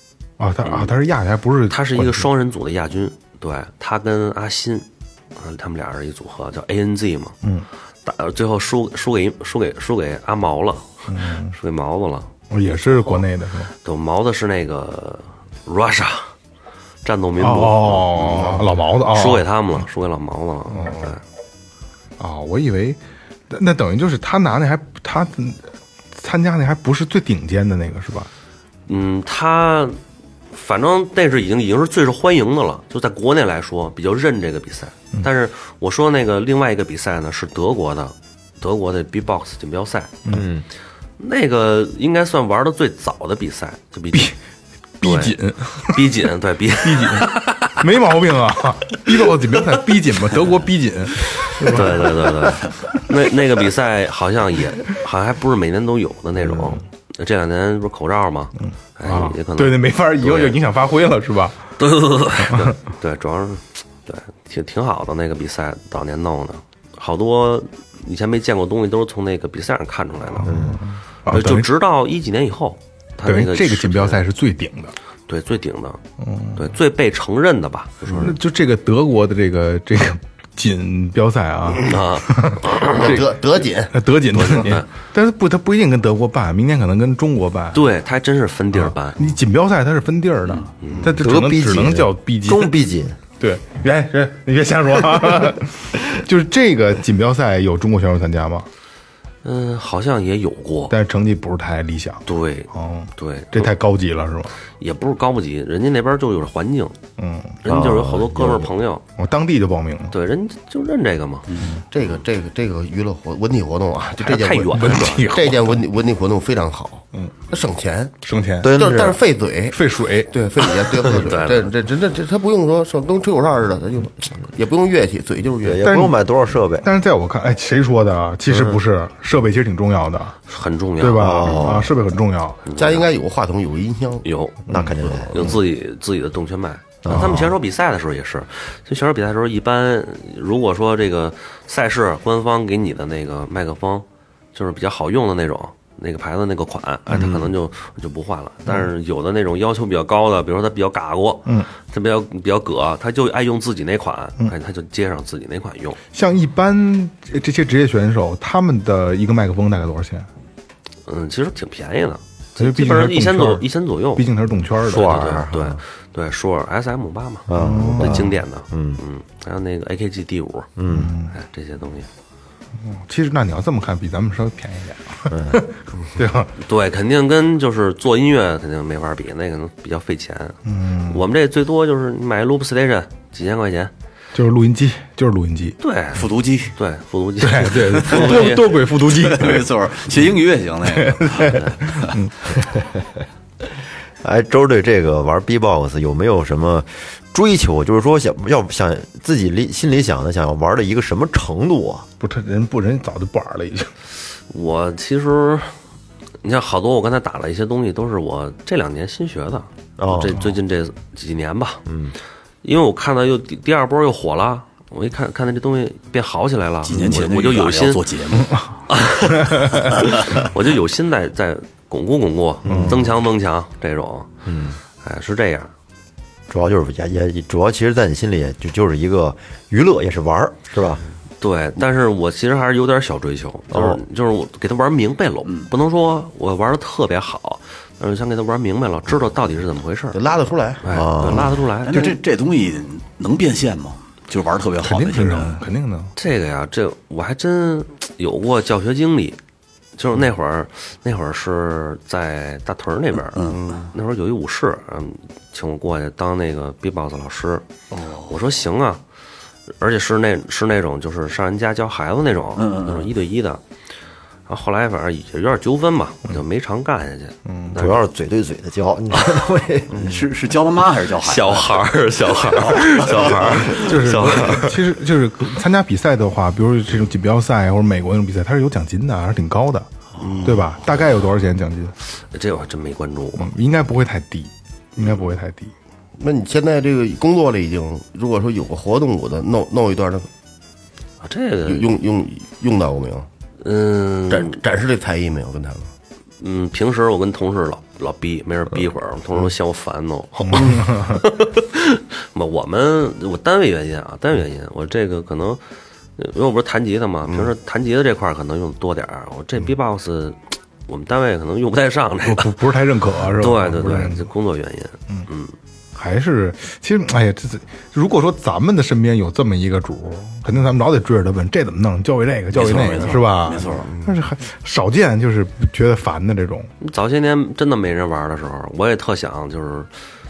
啊，他啊，他是亚的，还不是他是一个双人组的亚军，对他跟阿新，啊，他们俩人一组合叫 ANZ 嘛，嗯，打最后输输给输给输给阿毛了，嗯输给毛子了。哦也是国内的，是吗？对，毛子是那个 Russia 战斗民族，哦，老毛子啊，输给他们了，输给老毛子了。对，啊，我以为那那等于就是他拿那还他参加那还不是最顶尖的那个是吧？嗯，他反正那是已经已经是最受欢迎的了，就在国内来说比较认这个比赛。嗯但是我说那个另外一个比赛呢，是德国的，德国的 B-box 锦标赛，嗯，那个应该算玩的最早的比赛，就比逼对紧， 逼紧，对逼逼紧， 没毛病啊！逼到锦标赛逼紧吧，德国逼紧，对对对对，那那个比赛好像也好像还不是每年都有的那种。这两年不是口罩吗？哎嗯啊，也可能对对，没法儿以后就影响发挥了是吧？对对对 对对对，主要是对挺挺好的那个比赛，早年弄的，好多以前没见过东西都是从那个比赛上看出来的，啊呃，就等于直到一几年以后，他等那于个这个是锦标赛是嗯最顶的，对最顶的，对最被承认的吧，就说那就这个德国的这个这个锦标赛啊， 啊，德德锦呃德锦德锦，哎但是不，它不一定跟德国办，明年可能跟中国办。对他还真是分地嗯儿办，你锦标赛它是分地儿的，嗯它它只德能比只锦能叫 B 级，中 B 级，对，别别你别瞎说 啊！就是这个锦标赛有中国选手参加吗？嗯，好像也有过，但是成绩不是太理想，对，哦，对，这太高级了是吧？也不是高不级，人家那边就有环境，嗯，人家就是有好啊多哥们儿朋友，我当地就报名了，对，人家就认这个嘛，嗯这个这个这个娱乐活文体活动啊，就这件太文远文体这件文体文体活动非常好，嗯，它省钱，省钱，但真但是是费嘴，费水，对，费嘴，对，费嘴，这这真的这他不用说上跟吹口哨似的，他就也不用乐器，嘴就是乐器也。不用买多少设备，但是在我看，哎，谁说的啊？其实不是，设备其实挺重要的，很重要，对吧？？啊，设备很重要。家应该有个话筒，有个音箱，嗯有嗯那肯定得。有自己自己的动圈脉。哦他们选手比赛的时候也是，就选手比赛的时候，一般如果说这个赛事官方给你的那个麦克风，就是比较好用的那种，那个牌子那个款，哎，他可能就嗯就不换了。但是有的那种要求比较高的，比如说他比较嘎过，嗯，他比较比较葛，他就爱用自己那款，嗯哎，他就接上自己那款用。像一般这这些职业选手，他们的一个麦克风大概多少钱？嗯，其实挺便宜的，因为毕基竟本它是上一千动圈左儿一千左右。毕竟他是啊动圈儿的，对对对对对，舒尔 S M 八嘛，嗯，最经典的，嗯嗯，还有那个 A K G D 五，嗯，哎，这些东西，其实那你要这么看，比咱们稍微便宜一点，啊对吧？对，肯定跟就是做音乐肯定没法比，那个能比较费钱，嗯，我们这最多就是你买 Loop Station 几千块钱，就是录音机，就是录音机，对，复读机， 对，复读机，对哎对，复读多机，多轨复读机，没错，学英语也行那 个。哎，周对这个玩 B-box 有没有什么追求？就是说想要想自己里心里想的，想要玩到一个什么程度啊？ 不，他人不人早就不玩了，已经。我其实，你像好多我刚才打了一些东西，都是我这两年新学的，哦这最近这几年吧，嗯，因为我看到又第第二波又火了，我一看看到这东西变好起来了，几年前我我就有心心，做节目， 我就有心在在巩固巩固，增强增强这种，嗯，哎，是这样，主要就是也也主要，其实，在你心里也就就是一个娱乐，也是玩儿，是吧？对，但是我其实还是有点小追求，就是、哦就是我给他玩明白了，嗯不能说我玩的特别好，但是想给他玩明白了，知道到底是怎么回事儿得，拉得出来。哦哎，对拉得出来哎，那这这东西能变现吗？就玩儿特别好肯定的那些是人能，，肯定能。这个呀，这我还真有过教学经历，就是那会儿，那会儿是在大屯儿那边儿，嗯，那会儿有一武士，嗯，请我过去当那个 B-box 老师，哦，我说行啊，而且是那是那种就是上人家教孩子那种，那种一对一的，然后后来反正也有点纠纷吧，我就没常干下去，嗯，主要是嘴对嘴的教，你知道吗？ 是是教妈妈还是教孩子？小孩儿，小孩儿，小孩儿，就是， 其实就是参加比赛的话，比如这种锦标赛或者美国那种比赛，它是有奖金的，还是挺高的，对吧？大概有多少钱奖金？ 这我还真没关注过。嗯，应该不会太低，应该不会太低。那你现在这个工作里已经，如果说有个活动，我的弄弄一段，那啊这个，用用用到过没有？嗯，展展示这才艺没有？跟他们嗯，平时我跟同事老老逼，没嗯人逼会儿，同事都嫌我 烦呢。那我们我单位原因啊，单位原因，我这个可能，呃因为我不是弹吉他嘛，嗯平时弹吉他这块儿可能用得多点儿，我这 B-box 我们单位可能用不太上这不个。不不是太认可，啊是吧？对对不是太对，认这可工作原因。还是其实，哎呀，这这，如果说咱们的身边有这么一个主，肯定咱们老得追着他问这怎么弄，教育这个，教育那没个，错是吧？没错。但是还少见，就是觉得烦的这种。早些年真的没人玩的时候，我也特想就是